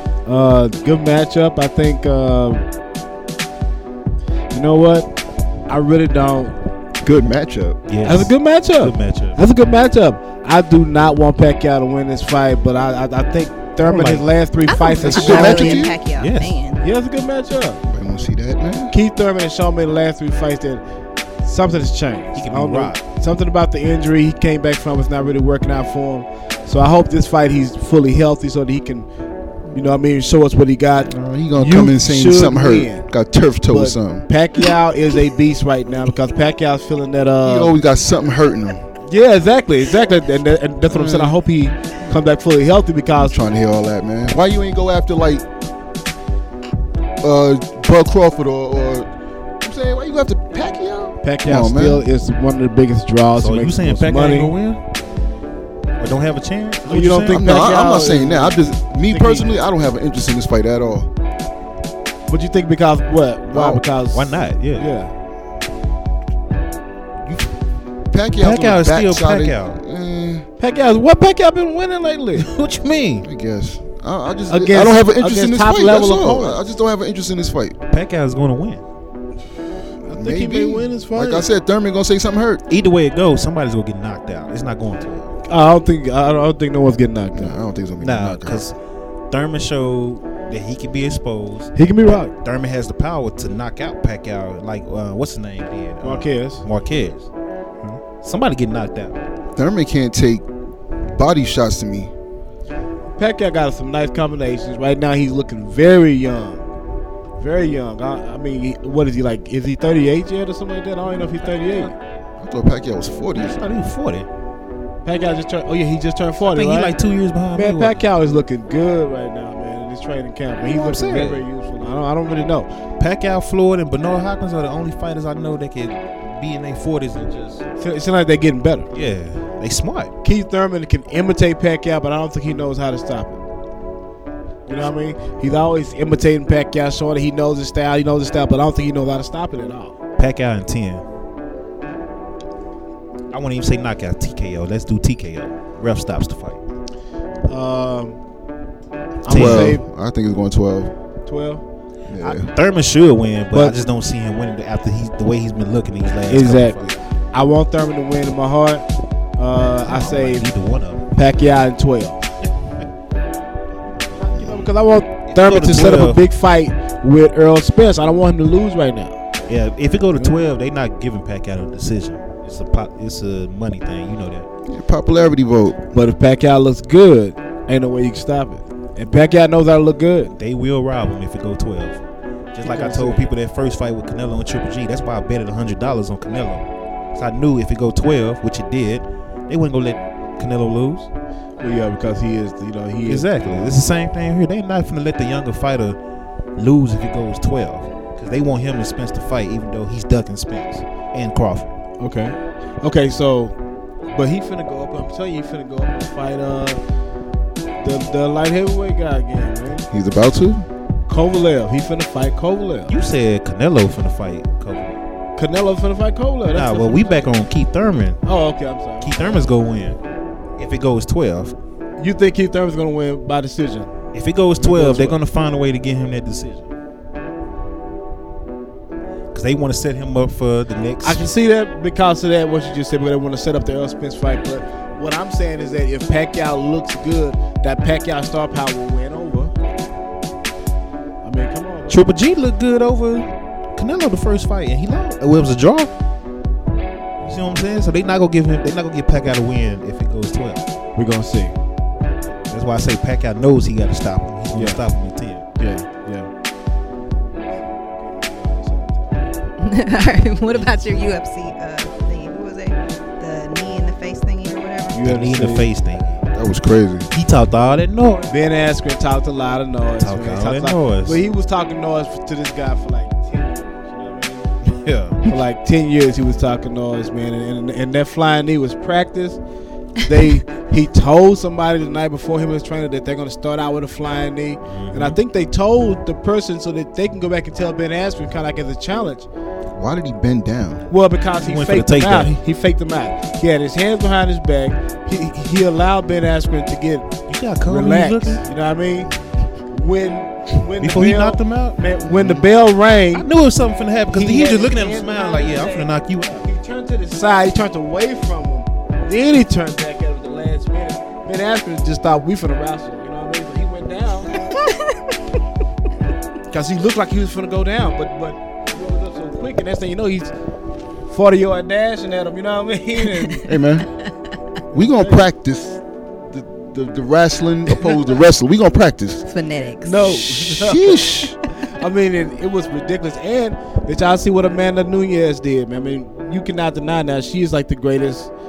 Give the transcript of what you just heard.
uh, good matchup. I think. Uh, you know what? I really don't. Good matchup. Yes. That's a good matchup. Good matchup. That's a good matchup. I do not want Pacquiao to win this fight, but I I, I think Thurman Like- his last three I'm fights has a good shown matchup me. to William you? Pacquiao Yes. fan. Yeah, it's a good matchup. I want to see that, man. Keith Thurman has shown me the last three fights that something's changed. He can I don't be know. rocked. Something about the injury he came back from is not really working out for him. So I hope this fight he's fully healthy so that he can, you know, what I mean, show us what he got. Uh, he gonna You come in saying should something win. hurt. Got turf toe or But something. Pacquiao is a beast right now because Pacquiao's feeling that. He Uh, always got something hurting him. yeah, exactly, exactly, and, that- and that's what I'm Mm. saying. I hope he comes back fully healthy because Trying to hear all that, man. Why you ain't go after like uh Bud Crawford or, or I'm saying why you go after Pacquiao? Pacquiao Come on, still is one of the biggest draws. Oh, So he you makes the saying most Pacquiao money. ain't gonna win? Or don't have a chance? Is Oh, what you you're don't saying? think No, I, I'm Pacquiao not is- saying that. I just Think me he- personally, I don't have an interest in this fight at all. But you think because what? Why? No. Because Oh, Why not? Yeah. Yeah, Pacquiao's Pacquiao on is the still backside of- Pacquiao. Eh, Pacquiao. What Pacquiao been winning lately? What you mean? I guess. I, I just I Against- don't have an interest in against this top fight. level That's all. opponents. I just don't have an interest in this fight. Pacquiao's going to win. I think he may win this fight. Like I said, Thurman gonna say something hurt. Either way it goes, somebody's gonna get knocked out. It's not going to. I don't think I don't think no one's getting knocked Nah, I out. don't think it's gonna be Nah, knocked out. because Thurman showed that he can be exposed. He can be rocked. Thurman has the power to knock out Pacquiao. Like uh, what's his name? Did uh, Marquez. Marquez. Hmm? Somebody get knocked out. Thurman can't take body shots to me. Pacquiao got some nice combinations. Right now, he's looking very young, very young. I, I mean, he- what is he like? Is he 38 yet or something like that? I don't even know if he's 38. I thought Pacquiao was 40. I thought he was forty. I Pacquiao just turned. Oh yeah, he just turned 40. think right? he like two years behind Man, me. What- Pacquiao is looking good right now, man. In his training camp, he's what I'm looking very, saying. very useful. I don't, I don't really know. Pacquiao, Floyd, and Bernard Hopkins are the only fighters I know that can be in their forties and just It seems like they're getting better. yeah, they smart. Keith Thurman can imitate Pacquiao, but I don't think he knows how to stop it. You know what I mean? He's always imitating Pacquiao, showing that he knows his style, he knows his style, but I don't think he knows how to stop it at all. Pacquiao and ten. I won't even say knockout TKO. Let's do TKO. Ref stops the fight. Um, I'm Well- going to 12. I think it's going 12. say 12. Yeah. Thurman should win, but, I But- just don't see him winning after he's the way he's been looking these last Exactly. couple of I want Thurman to win in my heart. Uh, I fights. say either one of them. Pacquiao in 12. you know, because I want Thurman to to set up a 12. big fight with Earl Spence. I don't want him to lose right now. Yeah, if it go to twelve, they not giving Pacquiao a decision. It's a pop, it's a money thing. You know that. Yeah, Popularity vote. But if Pacquiao looks good, ain't no way you can stop it. And Pacquiao knows how to look good. They will rob him if it go twelve. Just like I told people that first fight with Canelo and Triple G. That's why I betted hundred dollars on Canelo. Cause I knew if it go twelve, which it did, they wouldn't go let Canelo lose. Well, yeah, because he is, you know, he is. Exactly. It's the same thing here. They not gonna let the younger fighter lose if it goes twelve. Cause they want him and Spence to fight, even though he's ducking Spence and Crawford. Okay. Okay, so, but he finna go up. I'm telling you, he finna go up and fight uh the the light heavyweight guy again, man. He's about to? Kovalev. He finna fight Kovalev. You said Canelo finna fight Covey. Canelo finna fight Kovalev. Nah, That's well, what- we back on Keith Thurman. Oh, okay. I'm sorry. Keith Thurman's gonna win if it goes twelve. You think Keith Thurman's gonna win by decision? If it goes twelve, they're 12. gonna find a way to get him that decision because they want to set him up for the next. I can see that because of that what you just said, but they want to set up the Earl Spence fight. But what I'm saying is that if Pacquiao looks good, that Pacquiao star power will win over. I mean, come on. Triple G looked good over Canelo the first fight, and he lost. Well, it was a draw. You see what I'm saying? So they not gonna give him. They not gonna get Pacquiao to win if it goes twelve. We're gonna see. That's why I say Pacquiao knows he got to stop him. He's gonna Yeah. stop him in ten. Yeah, yeah. All right. What about your UFC uh, thingy? What was it? The knee in the face thingy or whatever? You The knee in the understand? face thing. That That was crazy. He talked all that noise. Ben Askren talked a lot of noise. Talked man. all He talked that a lot- noise. But he was talking noise f- to this guy for like 10 years. You know what I mean? Yeah. For like 10 years, he was talking noise, man. And, and, and that flying knee was practice. They He told somebody the night before him and his trainer that they're going to start out with a flying knee. And I Mm-hmm. think they told the person so that they can go back and tell Ben Askren kind of like as a challenge. Why did he bend down? Well, because he Went for the faked him out. takedown. He, he faked him out. He had his hands behind his back. He, he allowed Ben Askren to get You got cold relax. Oh, looking You know what I mean? When when before the he bell, knocked him out. man, when the bell rang, I knew it was something finna happen because He he, was had just looking at his him hand smiling like, yeah, I'm finna behind knock you out. he turned to the side. He turned away from him. Then he turned back at him at the last minute. Ben Askren just thought we finna wrestle. You know what I mean? But he went down because he looked like he was finna go down, but but he rose up so quick, and next thing you know, he's forty yard dashing at him. You know what I mean? And Hey man, we gonna practice the, the, the wrestling opposed to wrestling. We gonna practice. Phonetics. no, Oh. Sheesh. I mean, and it was ridiculous. And did y'all see what Amanda Nunez did? man? I mean, you cannot deny now she is like the greatest